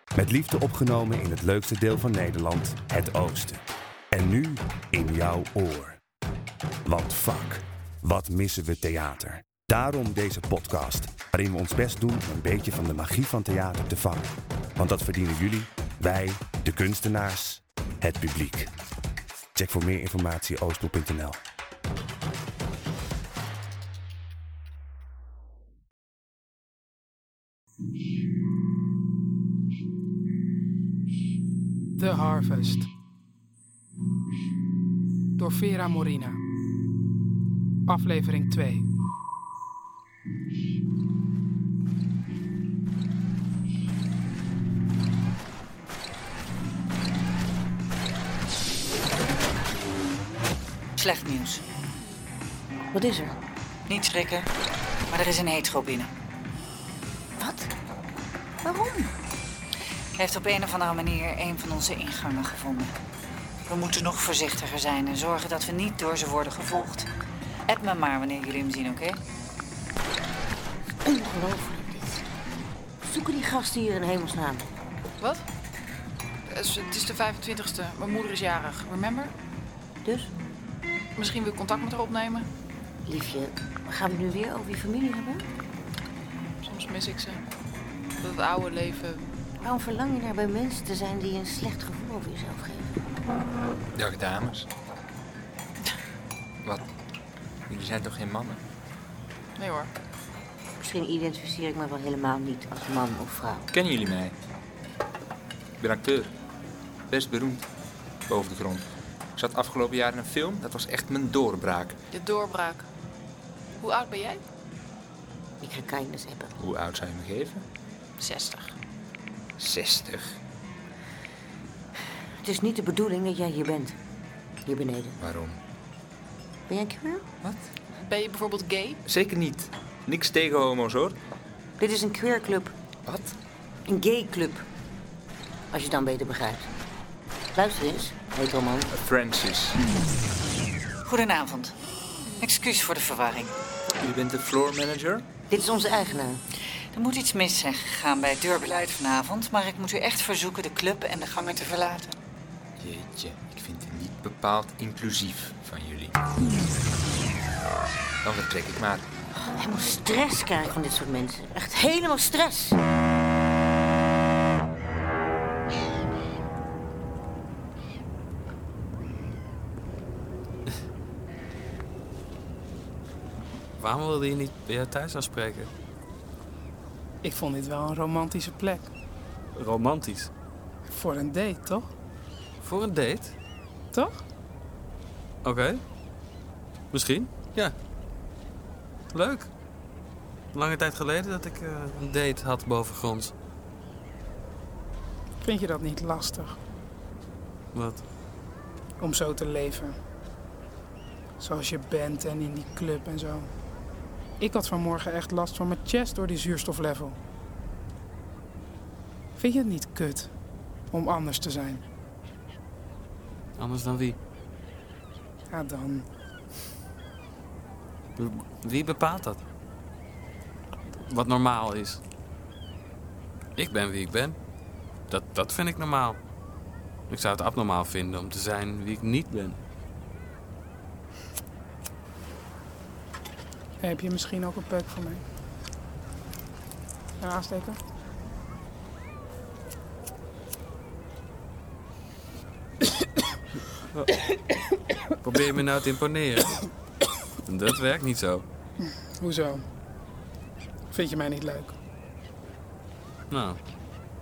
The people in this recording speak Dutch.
Met liefde opgenomen in het leukste deel van Nederland, het Oosten. En nu in jouw oor. Want fuck, wat missen we theater. Daarom deze podcast, waarin we ons best doen om een beetje van de magie van theater te vangen. Want dat verdienen jullie, wij, de kunstenaars, het publiek. Check voor meer informatie oostpol.nl. The Harvest. Door Vera Morina. Aflevering 2. Slecht nieuws. Wat is er? Niet schrikken, maar er is een heetschop binnen. Wat? Waarom? Hij heeft op een of andere manier een van onze ingangen gevonden. We moeten nog voorzichtiger zijn en zorgen dat we niet door ze worden gevolgd. App me maar wanneer jullie hem zien, oké? Ongelooflijk dit. Zoeken die gasten hier in hemelsnaam? Wat? Het is- Het is de 25e. Mijn moeder is jarig. Remember? Dus, Misschien wil ik contact met haar opnemen. liefje, gaan we het nu weer over je familie hebben? Soms mis ik ze. Dat oude leven. Waarom verlang je naar bij mensen te zijn die je een slecht gevoel over jezelf geven? Dag dames. Wat? Jullie zijn toch geen mannen? Nee hoor. Misschien identificeer ik me wel helemaal niet als man of vrouw. Kennen jullie mij? Ik ben acteur. Best beroemd. Boven de grond. Ik zat afgelopen jaar in een film, dat was echt mijn doorbraak. Je doorbraak. Hoe oud ben jij? Ik ga kindness hebben. Hoe oud zou je me geven? 60. 60. Het is niet de bedoeling dat jij hier bent. Hier beneden. Waarom? Ben jij queer? Wat? Ben je bijvoorbeeld gay? Zeker niet. Niks tegen homo's hoor. Dit is een queer club. Wat? Een gay club. Als je het dan beter begrijpt. Luister eens, heet man. Francis. Goedenavond. Excuus voor de verwarring. U bent de floor manager? Dit is onze eigenaar. Er moet iets mis zijn gegaan bij het deurbeleid vanavond, maar ik moet u echt verzoeken de club en de gangen te verlaten. Jeetje, ik vind het niet bepaald inclusief van jullie. Dan vertrek ik maar. Hij moet stress krijgen van dit soort mensen. Echt helemaal stress. Waarom wilde je niet bij jou thuis afspreken? Ik vond dit wel een romantische plek. Romantisch. Voor een date, toch? Voor een date? Toch? Oké. Misschien? Ja. Leuk. Lange tijd geleden dat ik eh, een date had bovengronds. Vind je dat niet lastig Wat? om zo te leven? Zoals je bent en in die club en zo. Ik had vanmorgen echt last van mijn chest door die zuurstoflevel. Vind je het niet kut om anders te zijn? Anders dan wie? Ja, dan. Wie bepaalt dat? Wat normaal is. Ik ben wie ik ben. Dat, dat vind ik normaal. Ik zou het abnormaal vinden om te zijn wie ik niet ben. Heb je misschien ook een puk voor mij? Een aansteker? Probeer je me nou te imponeren. Dat werkt niet zo. Hoezo? Vind je mij niet leuk? Nou.